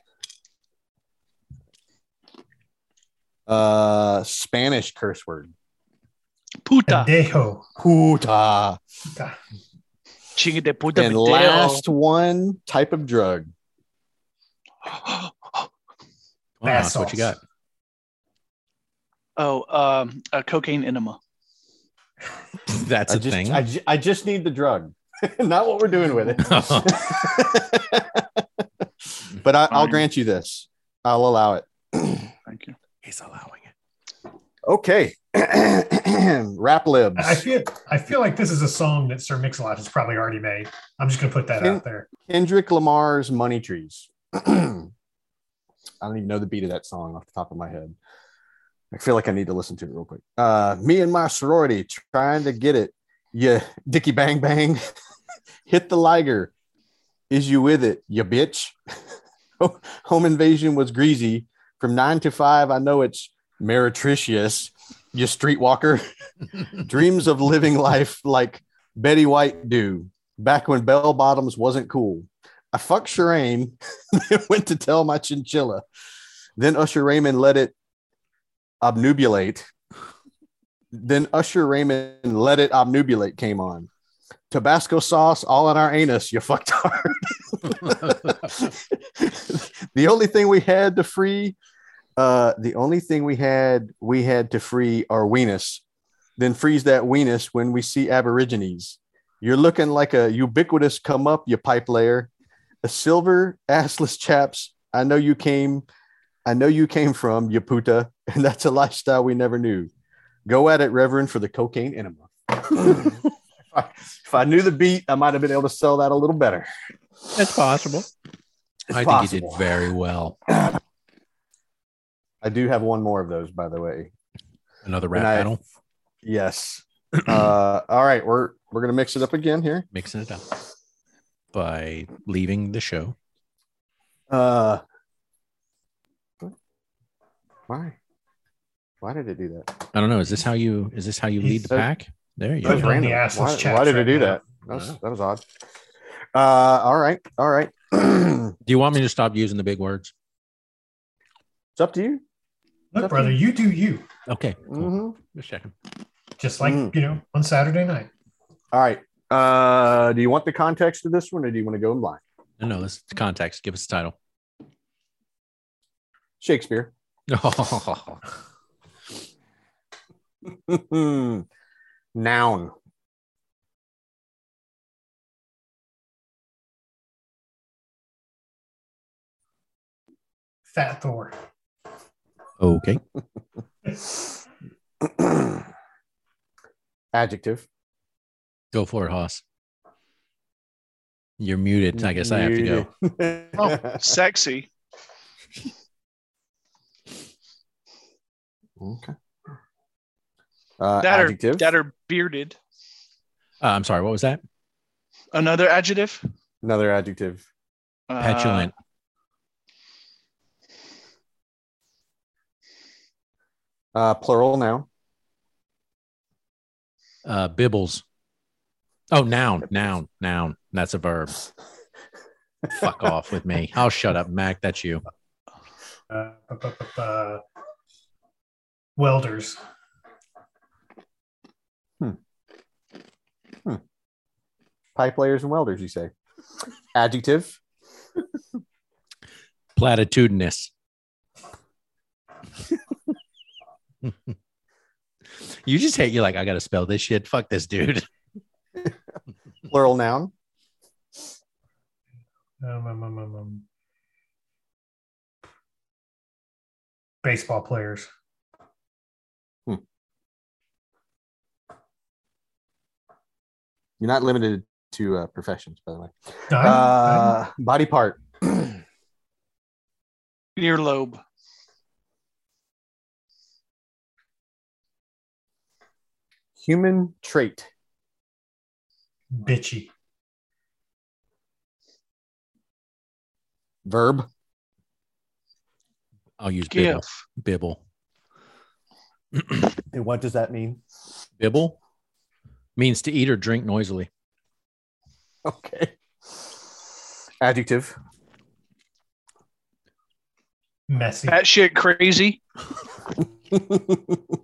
Uh, Spanish curse word. Puta. Pendejo. Puta. Chinga de puta. And video. last one type of drug. Come on, Hosh, what you got? Bath Oh, um, a cocaine enema. That's I a just, thing. I, ju- I just need the drug, not what we're doing with it. but I, I'll Fine. grant you this. I'll allow it. Thank you. He's allowing it. Okay. Rap libs. I feel I feel like this is a song that Sir Mix-a-Lot has probably already made. I'm just gonna put that out there. Kendrick Lamar's Money Trees. I don't even know the beat of that song off the top of my head. I feel like I need to listen to it real quick. Uh, me and my sorority trying to get it. Yeah, Dicky Bang Bang. Hit the liger. Is you with it, you bitch? Home invasion was greasy. From nine to five, I know it's meretricious, you streetwalker. Dreams of living life like Betty White do back when bell bottoms wasn't cool. I fucked Shireen, then went to tell my chinchilla. Then Usher Raymond let it obnubulate. Then Usher Raymond let it obnubulate came on. Tabasco sauce all in our anus, you fucked hard. the only thing we had to free, uh, the only thing we had, we had to free our weenus. Then freeze that weenus when we see Aborigines. You're looking like a ubiquitous come up, you pipe layer. A silver assless chaps. I know you came, I know you came from Yaputa, and that's a lifestyle we never knew. Go at it, Reverend, for the cocaine enema. if, I, if I knew the beat, I might have been able to sell that a little better. That's possible. It's I possible. think you did very well. I do have one more of those, by the way. Another rap And I- battle, Yes. uh, all right, we're we're gonna mix it up again here. mixing it up by leaving the show. Uh, why? Why did it do that? I don't know. Is this how you? Is this how you lead the So- pack? There you That go. was That's random. the assless Why, chats why did it right do now. that? That was, that was odd. Uh, all right, all right. it's Do you want me to stop using the big words? up to you. Look, brother, you do you. Okay. Cool. Mhm. Just checking. Just like Mm. you know, on Saturday night. All right. Uh, do you want the context of this one, or do you want to go in blind? No, no. This is the context. Give us the title. Shakespeare. Noun. Fat Thor. okay. Adjective. Go for it, Hoss. You're muted. I guess I have to go. to Oh, sexy. okay. Uh, That or- adjective. That are bearded. Uh, I'm sorry. What was that? Another adjective. Another adjective. Uh, Petulant. Uh, plural noun. Uh, bibbles. Oh, noun, noun, noun. That's a verb. Fuck off with me. I'll shut up, Mac. That's you. Uh, bu- bu- bu- bu- welders. Pipe layers and welders. You say. Adjective. Platitudinous. you just hate. You're like, I gotta spell this shit. Fuck this dude. Plural noun. Um, um, um, um, um. Baseball players. You're not limited to uh, professions, by the way. No, I'm- I'm- Uh, body part. earlobe. Human trait. bitchy. Verb. I'll use Give. bibble. Bibble. And what does that mean? Bibble means to eat or drink noisily. Okay. Adjective. Messy. That shit crazy.